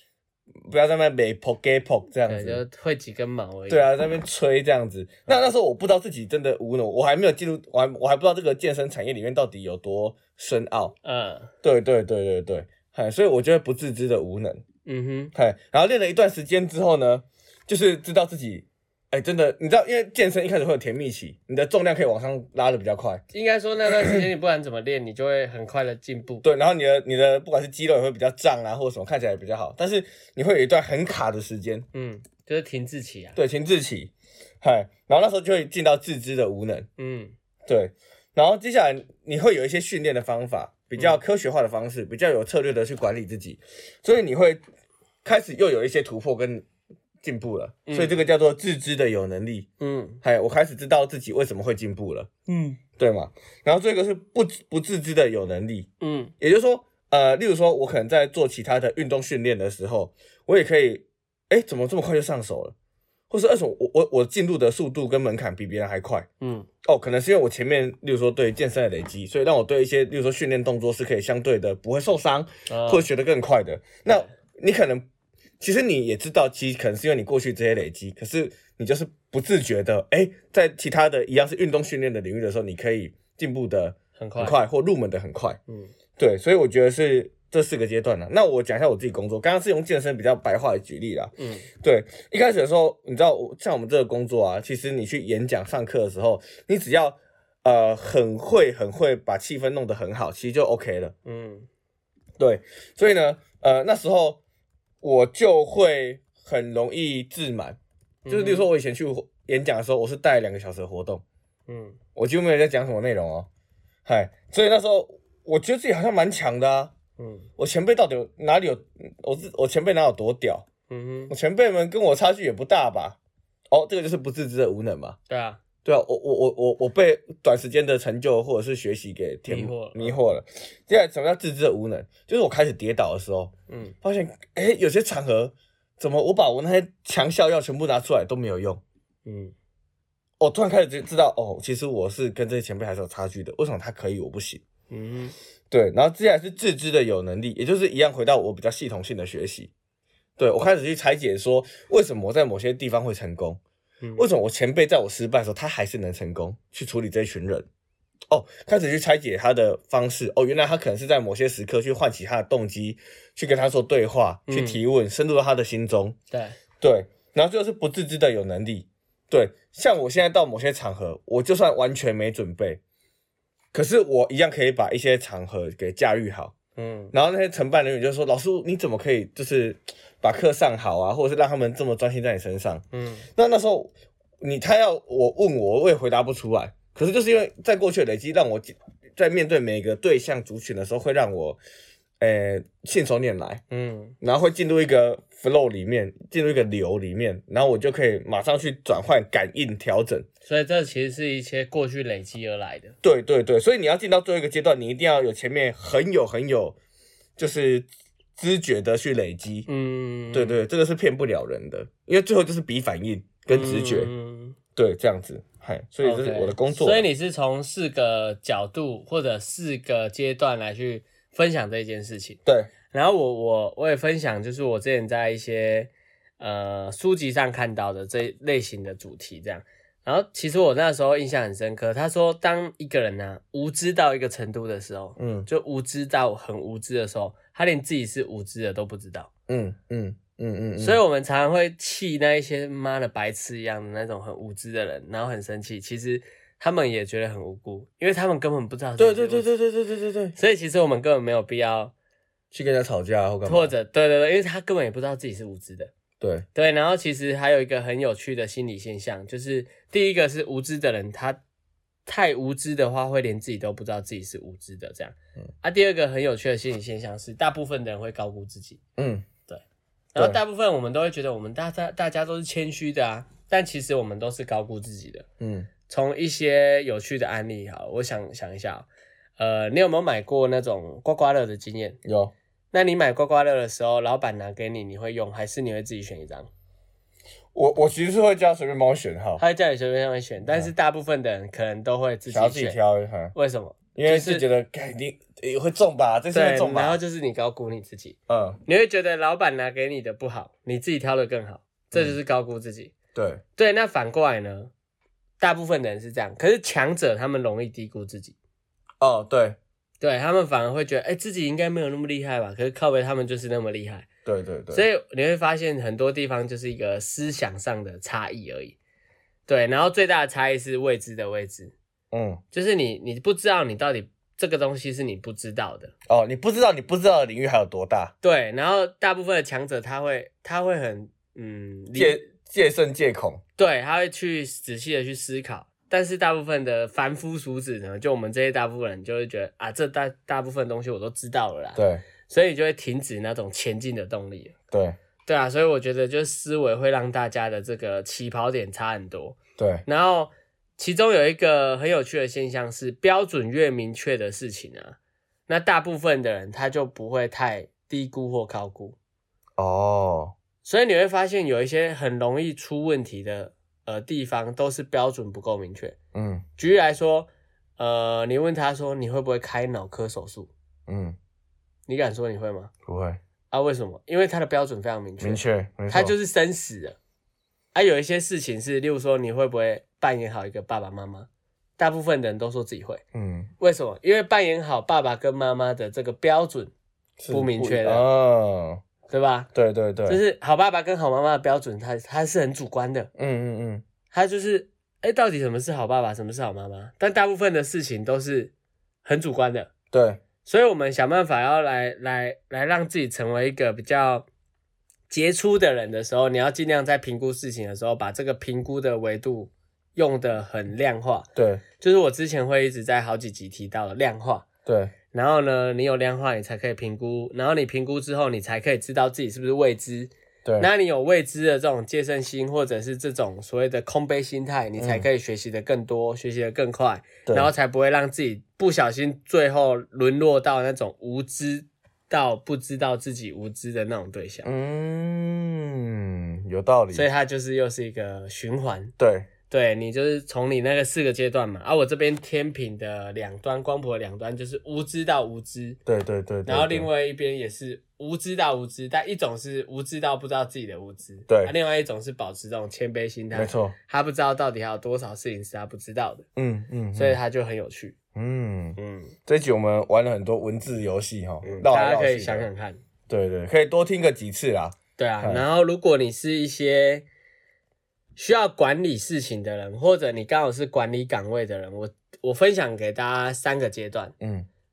不要在那边美 p o k e p o k 这样对，子。就嗯会几根毛而已。对，啊，在那边吹这样子。那那时候我不知道自己真的无能，我还没有进入，我还我还不知道这个健身产业里面到底有多深奥。嗯对对对对对，嗨，所以我觉得不自知的无能。嗯嘿，然后练了一段时间之后呢，就是知道自己，哎，真的，你知道，因为健身一开始会有甜蜜期，你的重量可以往上拉的比较快，哼，应该说那段时间你不管怎么练，你就会很快的进步。对，然后你的你的不管是肌肉也会比较胀啊，或者什么看起来也比较好，但是你会有一段很卡的时间，嗯，就是停滞期啊。对，停滞期，嗨，然后那时候就会进到自知的无能，嗯对，然后接下来你会有一些训练的方法，比较科学化的方式，比较有策略的去管理自己，所以你会开始又有一些突破跟进步了，所以这个叫做自知的有能力。嗯哎，我开始知道自己为什么会进步了，嗯对吗？然后这个是不知不自知的有能力，嗯也就是说，呃，例如说我可能在做其他的运动训练的时候，我也可以，哎，怎么这么快就上手了？或是二手，我我我进入的速度跟门槛比别人还快嗯哦，可能是因为我前面，例如说对健身的累积，所以让我对一些，例如说训练动作是可以相对的不会受伤，嗯，会学得更快的。那你可能其实你也知道，其实可能是因为你过去这些累积，可是你就是不自觉的，哎、在其他的一样是运动训练的领域的时候，你可以进步的很快很快或入门的很快。嗯对，所以我觉得是这四个阶段呢、啊那我讲一下我自己工作，刚刚是用健身比较白话的举例啦。嗯对，一开始的时候，你知道我像我们这个工作啊，其实你去演讲上课的时候，你只要呃很会很会把气氛弄得很好，其实就 OK 了。嗯对，所以呢，呃，那时候我就会很容易自满，就是比如说我以前去演讲的时候，我是带两个小时的活动，嗯我几乎没有在讲什么内容哦，嗨，所以那时候我觉得自己好像蛮强的啊。嗯我前辈到底有哪里有？我自我前辈哪有多屌？嗯我哼，前辈们跟我差距也不大吧？哦，这个就是不自知的无能嘛。对啊，对啊，我我我我我被短时间的成就或者是学习给填迷惑了迷惑了。接下来什么叫自知的无能？就是我开始跌倒的时候，嗯发现哎、诶有些场合怎么我把我那些强效药全部拿出来都没有用。嗯我突然开始知知道，哦，其实我是跟这些前辈还是有差距的。为什么他可以，我不行？嗯对，然后接下来是自知的有能力，也就是一样回到我比较系统性的学习。对我开始去拆解说，为什么我在某些地方会成功，嗯，为什么我前辈在我失败的时候，他还是能成功去处理这一群人？哦，开始去拆解他的方式。哦，原来他可能是在某些时刻去唤起他的动机，去跟他做对话，去嗯提问，深入到他的心中。对，对，然后就是不自知的有能力。对，像我现在到某些场合，我就算完全没准备，可是我一样可以把一些场合给驾驭好。嗯然后那些承办人员就说：“老师，你怎么可以就是把课上好啊，或者是让他们这么专心在你身上？”嗯那那时候你他要我问我，我也回答不出来。可是就是因为在过去的累积，让我在面对每个对象族群的时候，会让我，呃，信手拈来，嗯然后会进入一个 flow 里面，进入一个流里面，然后我就可以马上去转换、感应、调整。所以这其实是一些过去累积而来的。对对对，所以你要进到最后一个阶段，你一定要有前面很有很有，就是知觉的去累积。嗯，对对，这个是骗不了人的，因为最后就是比反应跟直觉，嗯对，这样子。嗨，所以这是 OK 我的工作。所以你是从四个角度或者四个阶段来去分享这件事情。对，然后我我我也分享，就是我之前在一些呃书籍上看到的这类型的主题这样。然后其实我那时候印象很深刻，他说当一个人呢、无知到一个程度的时候，嗯就无知到很无知的时候，他连自己是无知的都不知道。嗯嗯嗯嗯，嗯所以我们常常会气那一些妈的白痴一样的那种很无知的人，然后很生气。其实他们也觉得很无辜，因为他们根本不知道。对对对。对对对对对对，所以其实我们根本没有必要，去跟人家吵架或干嘛？或者对对对，因为他根本也不知道自己是无知的。对，对，然后其实还有一个很有趣的心理现象，就是第一个是无知的人，他太无知的话，会连自己都不知道自己是无知的这样。嗯啊，第二个很有趣的心理现象是，大部分的人会高估自己，嗯然后对大部分我们都会觉得我们大家大家都是谦虚的啊，但其实我们都是高估自己的。嗯从一些有趣的案例哈，我想想一下哦、呃，你有没有买过那种刮刮乐的经验？有。那你买刮刮乐的时候，老板拿给你，你会用还是你会自己选一张？我我其实是会叫随便帮我选号，他会叫你随便上面选，但是大部分的人可能都会自己嗯想要自己选。挑，哈，为什么？因为就是是觉得肯定会中吧，这次对会中，然后吧，就是你高估你自己，嗯，你会觉得老板拿给你的不好，你自己挑的更好，这就是高估自己。对，对，那反过来呢？大部分的人是这样，可是强者他们容易低估自己，哦对对他们反而会觉得，哎、自己应该没有那么厉害吧？可是靠背他们就是那么厉害，对对对，所以你会发现很多地方就是一个思想上的差异而已。对，然后最大的差异是未知的未知。嗯，就是你你不知道你到底这个东西是你不知道的，哦，你不知道你不知道的领域还有多大，对。然后大部分的强者他会他会很嗯理戒戒慎戒恐，对，他会去仔细的去思考。但是大部分的凡夫俗子呢，就我们这些大部分人就会觉得啊，这大大部分东西我都知道了啦，对所以就会停止那种前进的动力了。对对啊，所以我觉得就是思维会让大家的这个起跑点差很多。对，然后其中有一个很有趣的现象是，标准越明确的事情啊，那大部分的人他就不会太低估或高估，哦，所以你会发现有一些很容易出问题的呃地方都是标准不够明确。嗯举例来说，呃，你问他说你会不会开脑科手术，嗯，你敢说你会吗？不会，啊，为什么？因为他的标准非常明确，明确，没错，他就是生死的。啊，有一些事情是，例如说你会不会扮演好一个爸爸妈妈，大部分人都说自己会。嗯，为什么？因为扮演好爸爸跟妈妈的这个标准，是不明确的哦，对吧？对对对，就是好爸爸跟好妈妈的标准，它它是很主观的，嗯嗯嗯，它就是哎，诶到底什么是好爸爸，什么是好妈妈？但大部分的事情都是很主观的，对，所以我们想办法要来来来让自己成为一个比较杰出的人的时候，你要尽量在评估事情的时候，把这个评估的维度用的很量化，对就是我之前会一直在好几集提到的量化。对然后呢，你有量化，你才可以评估，然后你评估之后，你才可以知道自己是不是未知。对，那你有未知的这种戒慎心，或者是这种所谓的空杯心态，你才可以学习的更多，学习的更快，嗯对然后才不会让自己不小心最后沦落到那种无知到不知道自己无知的那种对象。嗯，有道理，所以它就是又是一个循环，对对你就是从你那个四个阶段嘛，而、啊我这边天平的两端，光谱的两端就是无知到无知，对对对，然后另外外一边也是无知到无知，但一种是无知到不知道自己的无知，对啊另外一种是保持这种谦卑心态，没，错，他不知道到底还有多少事情是他不知道的，嗯嗯，所以他就很有趣，嗯，嗯这一集我们玩了很多文字游戏哈，嗯，绕大家来绕可以去想的，想看，对对，可以多听个几次啦，对啊，嗯然后如果你是一些需要管理事情的人，或者你刚好是管理岗位的人，我我分享给大家三个阶段，嗯